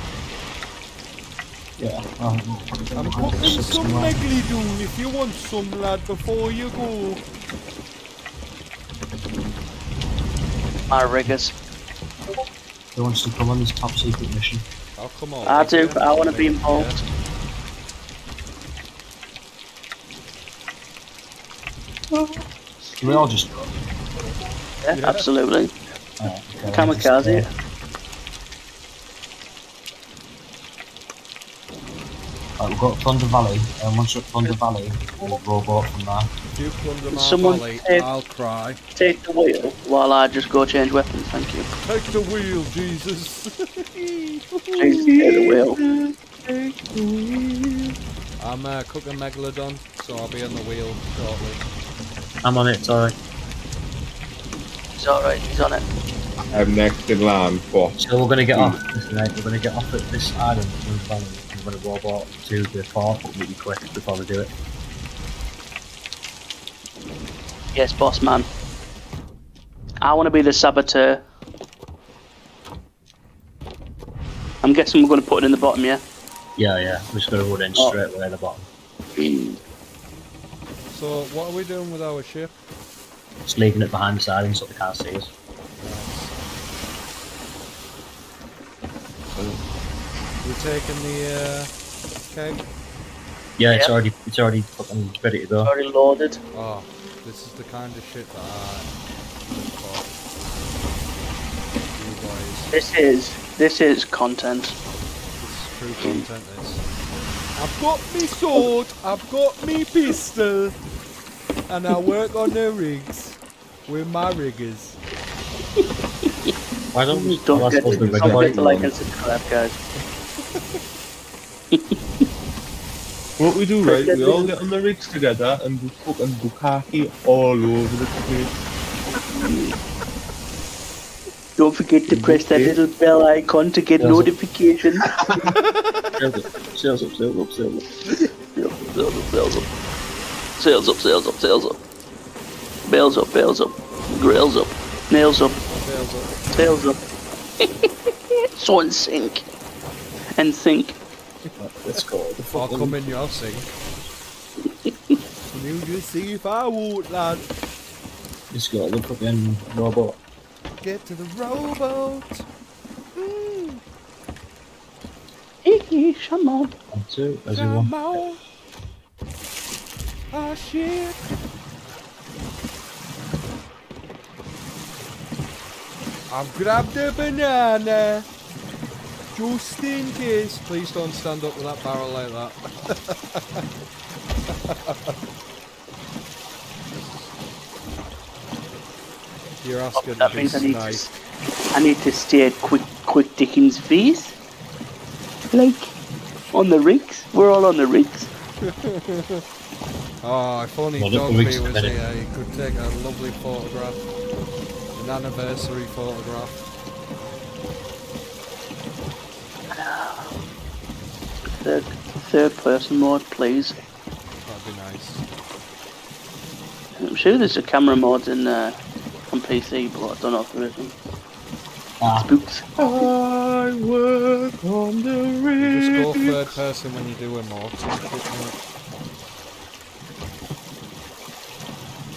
Yeah. Um, to, like. I'm cooking some megalodon if you want some, lad, before you go. My riggers. Who wants to come on this top secret mission? Oh, come on. I do, but I want to be involved. Can we all just go? Yeah, Yeah. absolutely. Alright, okay, Kamikaze. just, uh, we've got Thunder Valley, and once we're at Thunder Valley, we'll robot from there. If you Someone valley, take- I'll cry. Take the wheel while I just go change weapons, thank you. Take the wheel, Jesus. Jesus, take the wheel. I'm uh, cooking megalodon, so I'll be on the wheel shortly. I'm on it, sorry. It's alright, he's on it. I'm next in line, but So we're gonna get off. Listen, mate, we're gonna get off at this island from Valley. and We're gonna robot to the port, but we'll be quick before we do it. Yes, boss man. I want to be the saboteur. I'm guessing we're going to put it in the bottom, yeah? Yeah, yeah. We're just gonna run in Oh. straight away at the bottom. Hmm. So, what are we doing with our ship? Just leaving it behind the siding so they can't see us. We're taking the uh, keg. Yeah, it's Yeah. already it's already fucking ready to go. Already loaded. Oh, this is the kind of shit that I. You boys, This is this is content. this is true content. This. I've got me sword. I've got me pistol, and I work on the rigs with my riggers. Why don't we Don't tell us forget, what the don't forget to like and subscribe, guys. what we do, right? We all get on the rigs together and we fucking bukkake all over the place. Don't forget to press that little bell icon to get Yes. notifications. Sails up, sails up, sails up. Sails up, sails up. Sails up, sails up, sails up. Bails up, bails up. Grills up. Nails up. Tails up. Tails up. so in sync. And think. Let's go. I'll fucking- come in your sink. you just see if I won't, lad. Let's go. The fucking robot. Get to the rowboat. Hee come on. One, two, as you want. Ah, shit. I've grabbed a banana. Just in case. Please don't stand up with that barrel like that. You're asking That means I need to, I need to stay at quick, quick Dickens face. Like, on the rigs. We're all on the rigs. Oh, if only Well, Dogby was minute. here, he could take a lovely photograph. An anniversary photograph. Third, third person mode, please. That'd be nice. I'm sure there's a camera mode in uh, on PC, but I don't know if there isn't. Ah, Spooks. I work on the Just go third person when you do emotes. and shit, mate.